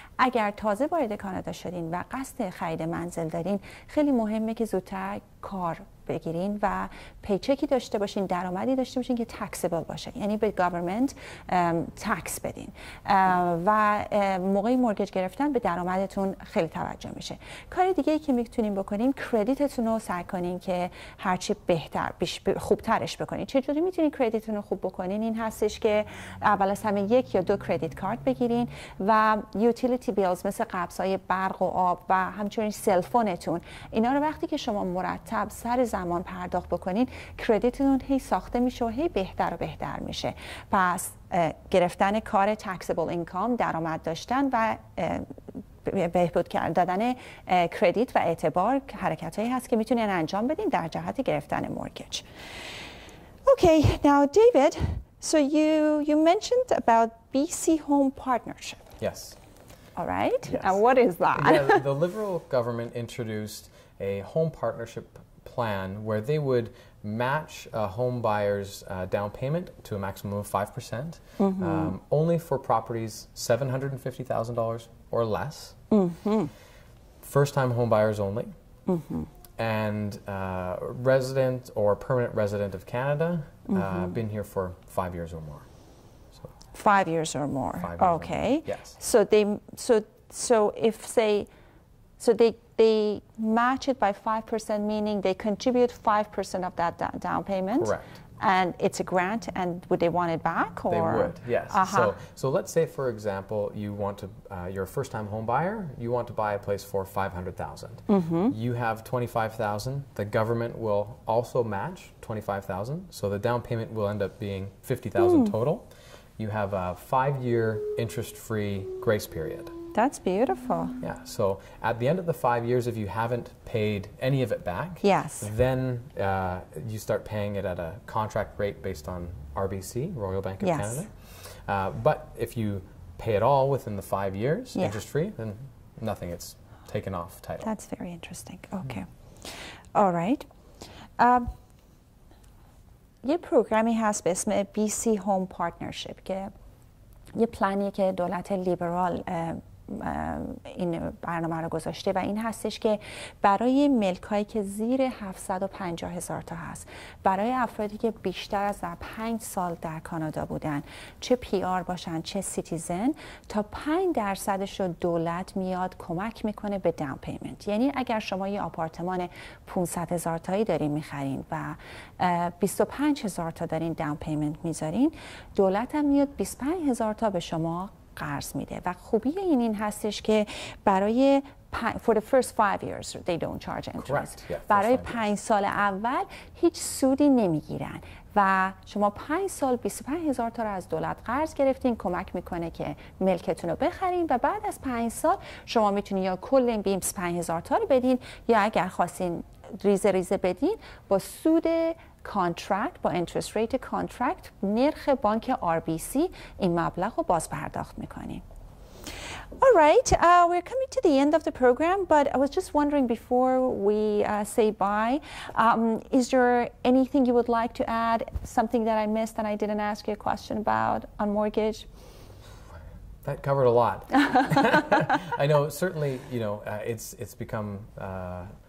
اگر تازه وارد کانادا شدین و قصد خرید منزل دارین خیلی مهمه که زودتر کار بگیرین و پیچکی داشته باشین درآمدی داشته باشین که تکسیبل باشه. یعنی به گاورمنت تکس بدین. و موقعی مورگج گرفتن به درآمدتون خیلی توجه میشه. کار دیگه ای که می‌تونین بکنین کردیتتون رو سعی کنین که هرچی بهتر خوبترش بکنین. چجوری می‌تونین کردیتتون رو خوب بکنین؟ این هستش که اول از همه یک یا دو کردیت کارت بگیرین و یوتیلیتی بیلز مثل قبضای برق و آب و همچنین سلفونتون اینا رو وقتی که شما مرتب سر زمان پرداخت بکنین کردیتتون هی ساخته میشه و هی بهتر و بهتر میشه پس گرفتن کار تکسیبل اینکام درآمد داشتن و بهبود دادن کردیت و اعتبار حرکت هایی هست که می‌تونین انجام بدین در جهت گرفتن مورگج Okay, now David, so you you mentioned about BC Home Partnership. Yes. All right. Yes. And what is that? Yeah, the Liberal government introduced a home partnership plan where they would match a home buyer's uh, down payment to a maximum of 5%, percent mm -hmm. um, only for properties $750,000 or less. Mm -hmm. First time home buyers only. Mm -hmm. And uh, resident or permanent resident of Canada, uh, mm-hmm. been here for five years or more. So Five years or more. Five years or more, okay. yes. So they so so if say so they they match it by five percent, meaning they contribute five percent of that down payment. Correct. And it's a grant, and would they want it back or? They would, yes. Uh-huh. So, so let's say, for example, you want to, uh, you're a first-time home buyer. You want to buy a place for 500,000. Mm-hmm. You have twenty-five thousand. The government will also match twenty-five thousand. So the down payment will end up being fifty thousand Hmm. total. You have a five-year interest-free grace period. That's beautiful. Yeah. So at the end of the five years, if you haven't paid any of it back, yes, then uh, you start paying it at a contract rate based on RBC, Royal Bank of yes. Canada. Uh, but if you pay it all within the five years, yeah. interest free, then nothing. It's taken off title. That's very interesting. Okay. Mm. All right. Um, یه پروگرامی هست به اسم BC Home Partnership که یه پلانیه که دولت لیبرال این برنامه رو گذاشته و این هستش که برای ملکایی که زیر 750 هزار تا هست برای افرادی که بیشتر از در 5 سال در کانادا بودن چه پی آر باشن چه سیتیزن تا 5 درصدش رو دولت میاد کمک می‌کنه به داون پیمنت یعنی اگر شما یه آپارتمان 500 هزار تایی دارین می‌خرین و اه، 25 هزار تا دارین داون پیمنت می‌ذارین دولت هم میاد 25 هزار تا به شما قرض میده. و خوبی این این هستش که برای for the first five years they don't charge interest. Yeah, برای. پنج سال اول هیچ سودی نمی‌گیرن. و شما پنج سال 25 هزار تا رو از دولت قرض گرفتین. کمک می‌کنه که ملکتون رو بخرین. و بعد از پنج سال شما می‌تونین یا کل این 25 هزار تا رو بدین یا اگر خواستین ریزه ریزه بدین با سود کانترکت با ریت کانترکت نرخ بانک این مبلغ رو باز پرداخت میکنیم All right, uh, we're coming to the end of the program, but I was just wondering before we uh, say bye, um, is there anything you would like to add, something that I missed and I didn't ask you a question about on mortgage? That covered a lot. I know certainly, you know, uh, it's, it's become uh,